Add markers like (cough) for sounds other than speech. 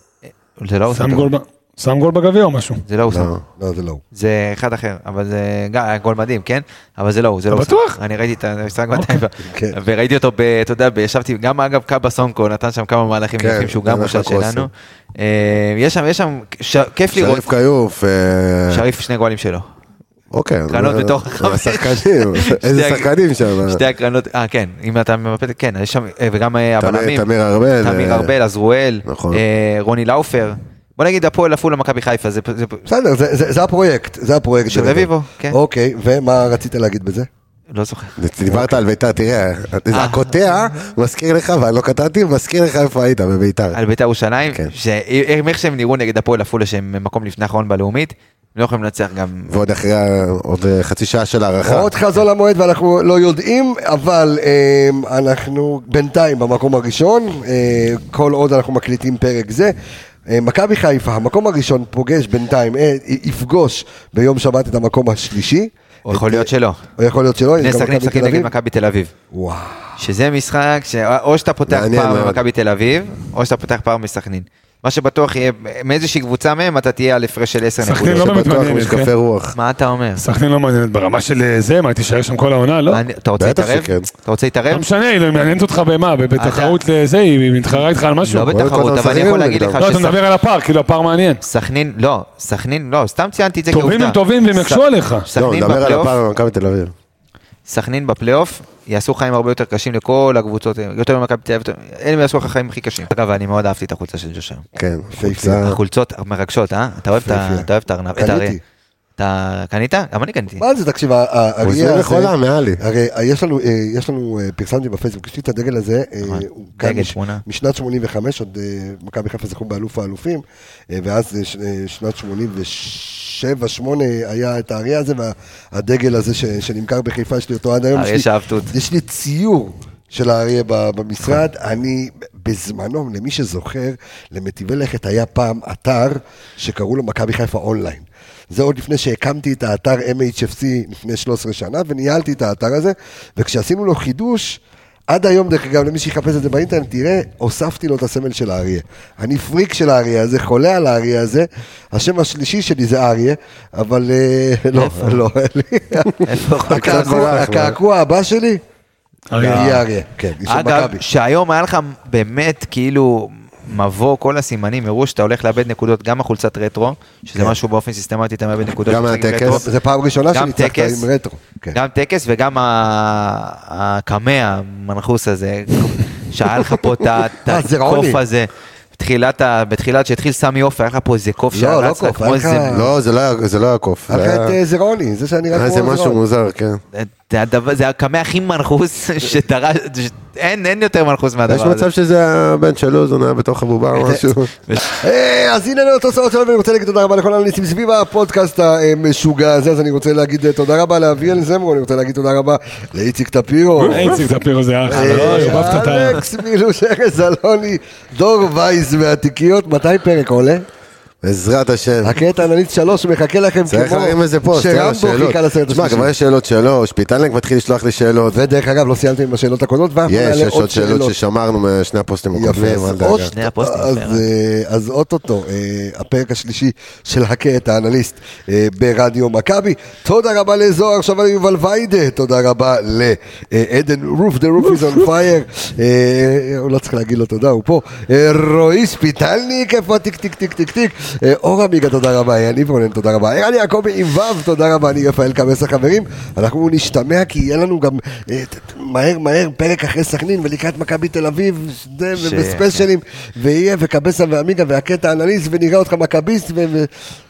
זה לא הוא שם שם. גול ב- שם גול בגביע או משהו. זה לא הוא שם. לא. לא, זה לא הוא. זה אחד אחר, אבל זה גם היה גול מדהים, כן? אבל זה לא הוא, זה לא הוא. בטוח? אוקיי. אני ראיתי את המשחק 200, כן. וראיתי אותו, ב- אתה יודע, ב- ישבתי, גם אגב קאבה סונקו נתן שם כמה מהלכים כן, יפים שהוא גם גם מושל אחלה קרוסים. שלנו. אה, יש שם, יש שם, ש- כיף לראות, שריף כיוף, אה, שריף שני גולים שלו. אוקיי. אני קרנות אומר, בתוך החמש. השחקנים, (laughs) שתי איזה הג- שחקנים שם. שתי הקרנות, אה כן, אם אתה ממפת, כן, יש שם, אה, וגם אה, תמיר- הבלמים, תמיר ארבל, תמיר אה, ארבל, עזרואל, נכון. אה, רוני לאופר, בוא נגיד הפועל עפולה מכבי חיפה, זה זה- בסדר, זה- זה זה הפרויקט, זה הפרויקט. של בגדול. רביבו, כן. אוקיי, ומה רצית להגיד בזה? לא זוכר. דיברת על ביתר, תראה, אה. הקוטע מזכיר לך, ואני לא קטעתי, מזכיר לך איפה היית בביתר. על בית"ר ירושלים, כן. שהם- איך שהם נראו נגד הפועל עפולה שהם מקום לפני האחרון בלאומית, הם לא יכולים לנצח גם, ועוד אחרי, ה- עוד אה, חצי שעה של הארכה. עוד חזון למועד ואנחנו לא יודעים, אבל אמ, אנחנו בינתיים במקום הראשון, אה, כל עוד אנחנו מקליטים פרק זה. אה, מכבי חיפה, המקום הראשון פוגש בינתיים, אה, י- יפגוש ביום שבת את המקום השלישי. או יכול להיות שלא. או יכול להיות שלא, יש בני גם סכנין מכבי משחקים תל נגד אביב. מכבי תל אביב. וואו, שזה משחק שאו שאתה פותח מעניין פער מאוד. ממכבי תל אביב, או שאתה פותח פער מסכנין. מה שבטוח יהיה, מאיזושהי קבוצה מהם אתה תהיה על הפרש של 10 סכנין נקודות. לא באמת שבטוח מעניינת, משקפי כן. רוח. לא, מה אתה אומר? סכנין לא מעניינת ברמה של אה, זה, מה, היא תישאר שם כל העונה, לא? אני- אתה רוצה בטח להתערב? שכן. אתה רוצה להתערב? לא משנה, היא לא מעניינת אותך במה, ב- בתחרות לזה, היא היא מתחרה איתך על משהו. לא בתחרות, קודם אבל אני שחקנים יכול להגיד נגדם. לך לא, אתה מדבר על הפער, כאילו הפער מעניין. שסכנין, לא, סכנין, לא, סתם ציינתי את זה טובים הם טובים והם יקשו ס- עליך. לא, סכנין נדבר על בפלייאוף, הפעם במכבי תל אביב. סכנין בפלייאוף, יעשו חיים הרבה יותר קשים לכל הקבוצות, יותר ממכבי תל אביב, הם יעשו לך חיים הכי קשים. אגב, אני מאוד אהבתי את החולצה של ג'וש היום. כן, אוקיי. קבוצה- החולצות מרגשות, אה? אתה אוהב את ה- יפהפייה. אתה אוהב את הארנב, את קניתי. האריה. אתה קנית? גם אני קניתי. מה זה, תקשיב, ה- ה- הוא האריה הזמין הזה- לכולם, מעלי. הרי אה, יש לנו, אה, יש לנו, אה, פרסמתי בפייסבוק, יש לי את הדגל הזה, אה, נכון. הוא כאן דגל, מש- תמונה. משנת 85, עוד אה, מכבי חיפה זכו באלוף האלופים, אה, ואז אה, ש- אה, שנת 87, 8 היה את האריה הזה, והדגל הזה ש- שנמכר בחיפה, יש לי אותו עד היום. אריה יש לי- שאפתות. יש לי ציור. של האריה ב- במשרד, אני בזמנו, למי שזוכר, למטיבי לכת היה פעם אתר שקראו לו מכבי חיפה אונליין. זה עוד לפני שהקמתי את האתר MHFC לפני 13 שנה, וניהלתי את האתר הזה, וכשעשינו לו חידוש, עד היום, דרך אגב, למי שיחפש את זה באינטרנט, תראה, הוספתי לו את הסמל של האריה. אני פריק של האריה הזה, חולה על האריה הזה. השם השלישי שלי זה אריה, אבל אה, לא, לא, אין (laughs) לי. (laughs) איפה יכול הקעקוע- קצת אה? ברח, אבל. הקעקוע הבא שלי, אה. יהיה אריה. כן, איש של אגב, מכבי. שהיום היה לך באמת כאילו מבוא, כל הסימנים הראו שאתה הולך לאבד נקודות, גם החולצת רטרו, שזה כן. משהו באופן סיסטמטי, אתה מאבד נקודות. גם במשחק מהטקס. רטרו. זה פעם ראשונה גם שניצחת טקס, עם רטרו. כן. גם טקס וגם ה- הקמע, המנחוס הזה, שהיה לך פה (laughs) את ה- את אה, זה רוני. הקוף הזה. בתחילת, ה- בתחילת, כשהתחיל סמי עופר, היה לך פה איזה קוף לא, שרץ לא לך קוף, כמו היה לך- איזה... לא, זה לא היה- זה לא היה קוף. זה אחרת היה- אה, זה רוני, זה שאני רק היה איזה משהו מוזר, כן. זה הדבר- זה הקמע הכי מנחוס (laughs) שדרש, ש- אין אין יותר מנחוס יש מהדבר הזה. מצב שזה הבן של אוזון היה בתוך הבובה או משהו. אה, אז הנה לנו התוצאות שלנו, ואני רוצה להגיד תודה רבה לכל האנליסטים סביב הפודקאסט המשוגע הזה, אז אני רוצה להגיד אה, תודה רבה לאביאל זמרו, אני רוצה להגיד תודה רבה לאיציק טפירו. אה, אה, איציק ספיר זה אחלה, לא, ערבבת את ה... אלכס מילוש, ארז אלוני, דור וייס והתיקיות, מתי פרק עולה? בעזרת השם. הקטע אנליסט שלוש מחכה לכם כמו צריך להרים איזה פוסט, יאללה, שרמבו שאלות. חיכה לסרט תשמע, השלישי. כבר יש שאלות שלו, שפיטלנק מתחיל לשלוח לי שאלות. ודרך אגב, לא סיימתם עם השאלות הקודמות, ואנחנו יש, נעלה עוד יש עוד שאלות. שאלות ששמרנו משני הפוסטים יפה, הקודמים, אז אל דאגה. עוד- שני הפוסטים, כן. אז, פרק. אה, אז אוטוטו, אה, הפרק השלישי של הכה את האנליסט אה, ברדיו מכבי. תודה רבה לזוהר שווה ליובל ויידה, תודה רבה לעדן רוף, דה רוף איז און פייר. הוא אה, לא צריך להגיד לו תודה, הוא פה. אה, רועי ספיטלניק, איפה תיק תיק תיק תק תיק. אה, אור עמיגה, תודה רבה, יניב רונן, תודה רבה. ערן יעקבי עם ו', תודה רבה, אני רפאל קמס החברים. אנחנו נשתמע כי יהיה לנו גם אה, ת- ת- מהר מהר פרק אחרי סכנין ולקראת מכבי תל אביב, זה ש- ובספיישלים, ויהיה וקבסה ועמיגה והקטע אנליסט, ונראה אותך מכביסט, ו... ו-